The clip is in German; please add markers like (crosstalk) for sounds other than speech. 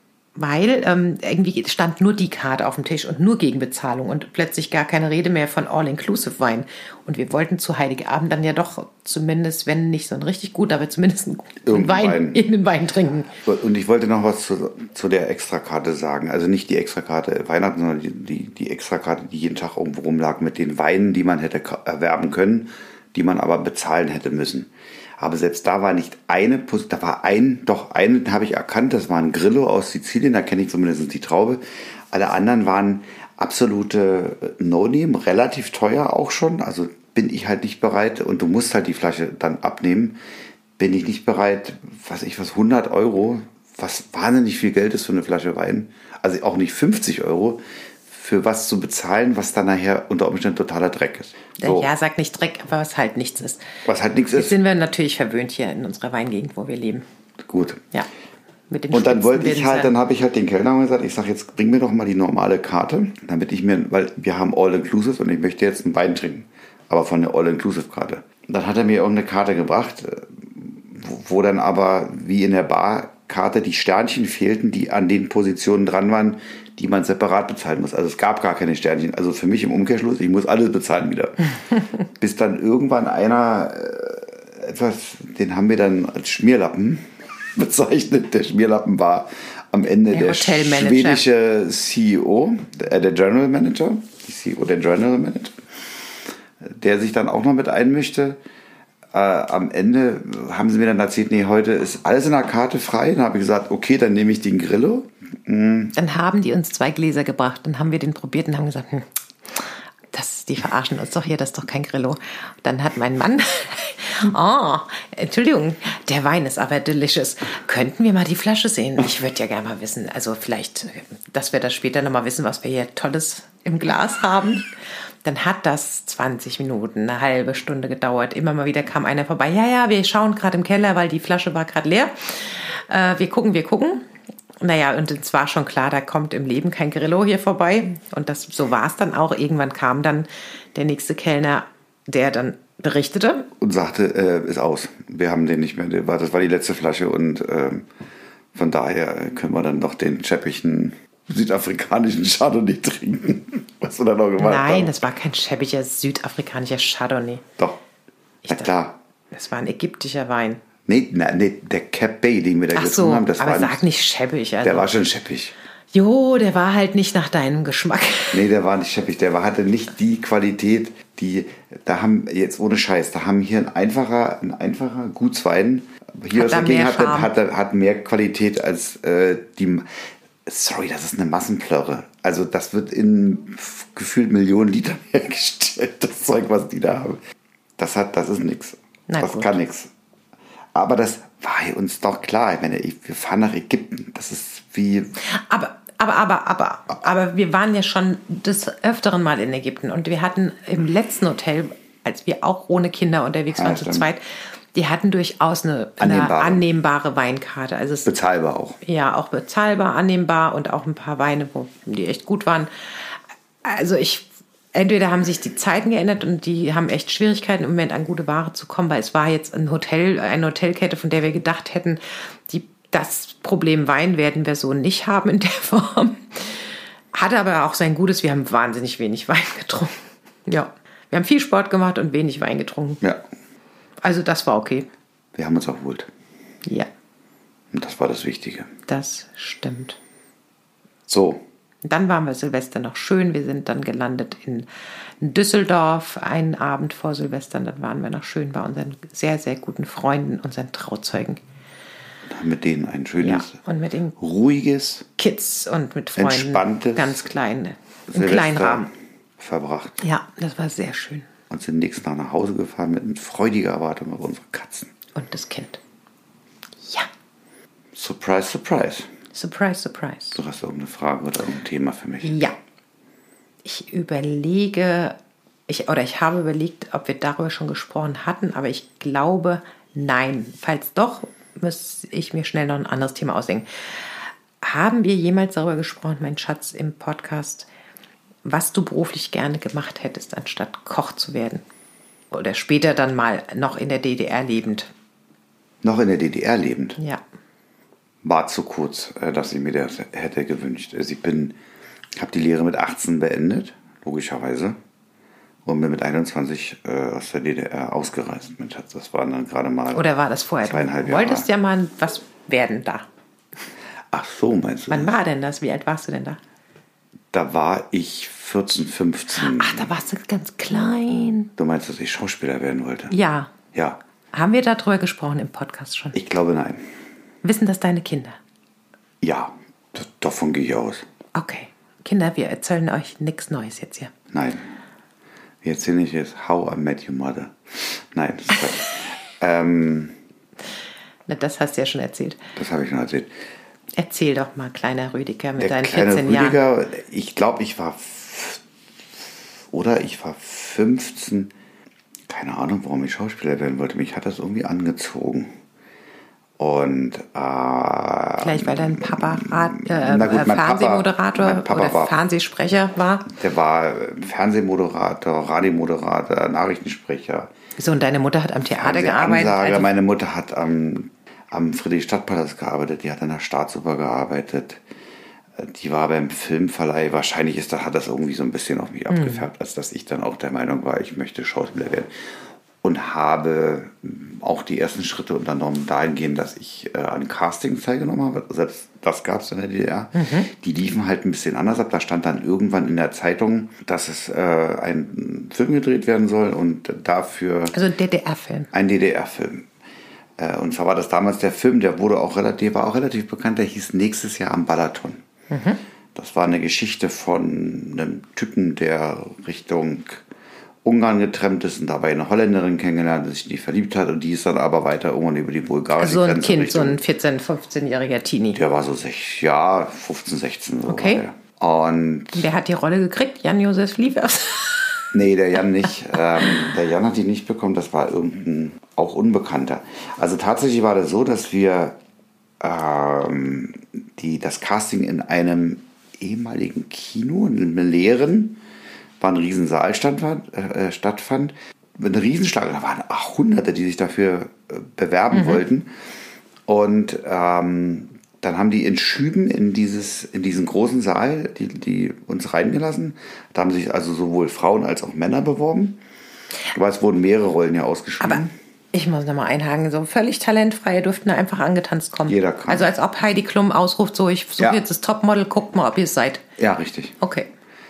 Weil ähm, irgendwie stand nur die Karte auf dem Tisch und nur Gegenbezahlung und plötzlich gar keine Rede mehr von All-Inclusive-Wein. Und wir wollten zu Heiligabend dann ja doch zumindest, wenn nicht so ein richtig gut, aber zumindest einen guten Irgendeinen Wein, Wein. (laughs) irgendeinen Wein trinken. So, Und ich wollte noch was zu, zu der Extrakarte sagen. Also nicht die Extrakarte Weihnachten, sondern die, die, die Extrakarte, die jeden Tag irgendwo rumlag mit den Weinen, die man hätte ka- erwerben können, die man aber bezahlen hätte müssen. Aber selbst da war nicht eine, Pos- da war ein, doch einen habe ich erkannt, das war ein Grillo aus Sizilien, da kenne ich zumindest die Traube. Alle anderen waren absolute äh, No-Name, relativ teuer auch schon, also bin ich halt nicht bereit und du musst halt die Flasche dann abnehmen bin ich nicht bereit, was ich was, 100 Euro, was wahnsinnig viel Geld ist für eine Flasche Wein, also auch nicht 50 Euro, für was zu bezahlen, was dann nachher unter Umständen totaler Dreck ist. So, Ja, sag nicht Dreck, aber was halt nichts ist. was halt nichts Jetzt ist. sind wir natürlich verwöhnt hier in unserer Weingegend, wo wir leben. Gut. Ja. Mit den Und dann spitzen wollte ich halt, Winzern. dann habe ich halt den Kellner gesagt, ich sage, jetzt bring mir doch mal die normale Karte, damit ich mir, weil wir haben All-Inclusive und ich möchte jetzt einen Wein trinken, aber von der All-Inclusive-Karte. Dann hat er mir irgendeine Karte gebracht, äh, wo, wo dann aber wie in der Barkarte die Sternchen fehlten, die an den Positionen dran waren, die man separat bezahlen muss. Also es gab gar keine Sternchen. Also für mich im Umkehrschluss, ich muss alles bezahlen wieder. Bis dann irgendwann einer äh, etwas, den haben wir dann als Schmierlappen (laughs) bezeichnet. Der Schmierlappen war am Ende der, Hotelmanager. schwedische CEO, äh, der General Manager, die CEO, der General Manager, der sich dann auch noch mit einmischte. Äh, am Ende haben sie mir dann erzählt, nee, heute ist alles in der Karte frei. Dann habe ich gesagt, okay, dann nehme ich den Grillo. Dann haben die uns zwei Gläser gebracht. Dann haben wir den probiert und haben gesagt, hm, das, die verarschen uns doch hier, das ist doch kein Grillo. Dann hat mein Mann, (laughs) oh, Entschuldigung, der Wein ist aber delicious. Könnten wir mal die Flasche sehen? Ich würde ja gerne mal wissen, also vielleicht, dass wir das später nochmal wissen, was wir hier Tolles im Glas haben. Dann hat das 20 Minuten, eine halbe Stunde gedauert. Immer mal wieder kam einer vorbei. Ja, ja, wir schauen gerade im Keller, weil die Flasche war gerade leer. Äh, wir gucken, wir gucken. Naja, und es war schon klar, da kommt im Leben kein Grillo hier vorbei. Und das, so war es dann auch. Irgendwann kam dann der nächste Kellner, der dann berichtete. und sagte, äh, ist aus. Wir haben den nicht mehr. Der war- Das war die letzte Flasche und ähm, von daher können wir dann noch den schäppigen südafrikanischen Chardonnay trinken. (laughs) Was du dann noch gemacht Nein, hast. das war kein schäbiger südafrikanischer Chardonnay. Doch. Ich Na dachte- klar. Das war ein ägyptischer Wein. Nee, na, nee der Cap Bay, den wir da Ach getrunken so, haben, das aber war sag nicht scheppig. Also. der war schon scheppig. jo, der war halt nicht nach deinem Geschmack. Nee, der war nicht scheppig, der war, hatte nicht die Qualität, die da haben, jetzt ohne Scheiß, da haben hier ein einfacher, ein einfacher Gutswein hier Hat aus da der Gegend mehr hat, Charme. hat, hat mehr Qualität als äh, die. Sorry, das ist eine Massenplörre. Also das wird in f- gefühlt Millionen Liter (laughs) hergestellt, das Zeug, was die da haben. Das hat, das ist nix. Na das gut. kann nix. Aber das war uns doch klar. Ich meine, ich- wir fahren nach Ägypten. Das ist wie Aber, aber, aber, aber, aber wir waren ja schon des Öfteren mal in Ägypten und wir hatten im letzten Hotel, als wir auch ohne Kinder unterwegs Ah, waren, zu stimmt. zweit, die hatten durchaus eine, eine Annehmbare. annehmbare Weinkarte. Also es bezahlbar auch. ja auch bezahlbar, annehmbar und auch ein paar Weine, wo die echt gut waren. Also ich entweder haben sich die Zeiten geändert und die haben echt Schwierigkeiten im Moment an gute Ware zu kommen, weil es war jetzt ein Hotel, eine Hotelkette, von der wir gedacht hätten, die das Problem Wein werden wir so nicht haben in der (laughs) Form. Hatte aber auch sein Gutes, wir haben wahnsinnig wenig Wein getrunken. Ja. Wir haben viel Sport gemacht und wenig Wein getrunken. Ja, Also das war okay. wir haben uns erholt. Ja, Und das war das Wichtige. das stimmt. So, Und Dann waren wir Silvester noch schön. Wir sind dann gelandet in Düsseldorf einen Abend vor Silvester. Dann waren wir noch schön bei unseren sehr, sehr guten Freunden, unseren Trauzeugen. dann mit denen ein Ja. schönes, Und mit den ruhiges Kids und mit Freunden. Entspanntes Ganz klein. Im kleinen Silvester Rahmen. verbracht Ja, das war sehr schön. und sind nächsten Tag nach Hause gefahren mit freudiger Erwartung auf unsere Katzen. Und das Kind. Ja. Surprise, surprise. Surprise, surprise. Du hast irgendeine Frage oder irgendein Thema für mich. Ja. Ich überlege, ich, oder ich habe überlegt, ob wir darüber schon gesprochen hatten, aber ich glaube, nein. Falls doch, muss ich mir schnell noch ein anderes Thema ausdenken. Haben wir jemals darüber gesprochen, mein Schatz, im Podcast, was du beruflich gerne gemacht hättest, anstatt Koch zu werden? Oder später dann mal noch in der DDR lebend. Noch in der DDR lebend Ja. war zu kurz, äh, dass ich mir das hätte gewünscht. Also ich bin, habe die Lehre mit 18 beendet, logischerweise, und bin mit 21 äh, aus der DDR ausgereist. Mensch, das waren dann gerade mal Oder war das vorher? zweieinhalb Du Jahre. wolltest ja mal was werden da. Ach so, meinst du? Wann war denn das? Wie alt warst du denn da? Da war ich 14, 15. Ach, da warst du ganz klein. Du meinst, dass ich Schauspieler werden wollte? Ja. Ja. Haben wir darüber gesprochen im Podcast schon? Ich glaube nein. Wissen das deine Kinder? Ja, d- davon gehe ich aus. Okay. Kinder, wir erzählen euch nichts Neues jetzt hier. Nein. Jetzt sehe ich jetzt How I Met Your Mother. Nein, das, ist- ähm, Na, das hast du ja schon erzählt. das habe ich noch (laughs) erzählt. Erzähl doch mal, kleiner Rüdiger, mit Der deinen kleine 14 Jahren. Rüdiger, ich glaube, ich war f- oder ich war 15. Keine Ahnung, warum ich Schauspieler werden wollte. Mich hat das irgendwie angezogen. Und äh, Vielleicht weil dein Papa Rad, äh, Na gut, mein Papa- Fernsehmoderator mein Papa oder war- Fernsehsprecher war. Der war Fernsehmoderator, Radiomoderator, Nachrichtensprecher. So, und deine Mutter hat am Theater gearbeitet. Ansage. Also, Meine Mutter hat am, am Friedrichstadtpalast gearbeitet, die hat an der Staatsoper gearbeitet. Äh, Die war beim Filmverleih. Wahrscheinlich ist, da hat das irgendwie so ein bisschen auf Hm. mich abgefärbt, als dass ich dann auch der Meinung war, ich möchte Schauspieler werden. Und habe mh, auch die ersten Schritte unternommen, dahingehend, dass ich äh, an Castings teilgenommen habe. Selbst das gab es in der DDR. Mhm. Die liefen halt ein bisschen anders ab. Da stand dann irgendwann in der Zeitung, dass es äh, ein Film gedreht werden soll und dafür also ein DDR-Film. ein DDR-Film. Äh, Und zwar war das damals der Film, der wurde auch relativ, war auch relativ bekannt, der hieß Nächstes Jahr am Balaton. Mhm. Das war eine Geschichte von einem Typen, der Richtung Ungarn getrennt ist und dabei eine Holländerin kennengelernt, hat, sich in die verliebt hat und die ist dann aber weiter irgendwann über die bulgarische So Also ein Grenze Kind, so Richtung- ein 14-, 15-jähriger Teenie. Der war so sech, ja, 15, 16. So War Okay. der. Und Wer hat die Rolle gekriegt? Jan-Josef Liefers. Nee, der Jan (laughs) nicht. ähm, der Jan hat die nicht bekommen, das war irgendein auch Unbekannter. Also tatsächlich war das so, dass wir ähm, die, das Casting in einem ehemaligen Kino, in einem leeren, war ein riesen Saal stand, äh, stattfand. Eine Riesenschlag, da waren ach, Hunderte, die sich dafür äh, bewerben wollten. Und ähm, dann haben die in Schüben in, dieses, in diesen großen Saal die, die uns reingelassen. Da haben sich also sowohl Frauen als auch Männer beworben. Aber es wurden mehrere Rollen ja ausgeschrieben. Ich muss nochmal einhaken, so völlig talentfreie durften da einfach angetanzt kommen. Jeder kann. Also als ob Heidi Klum ausruft, so ich suche Ja. jetzt das Topmodel, guckt mal, ob ihr es seid. Ja, richtig. Okay.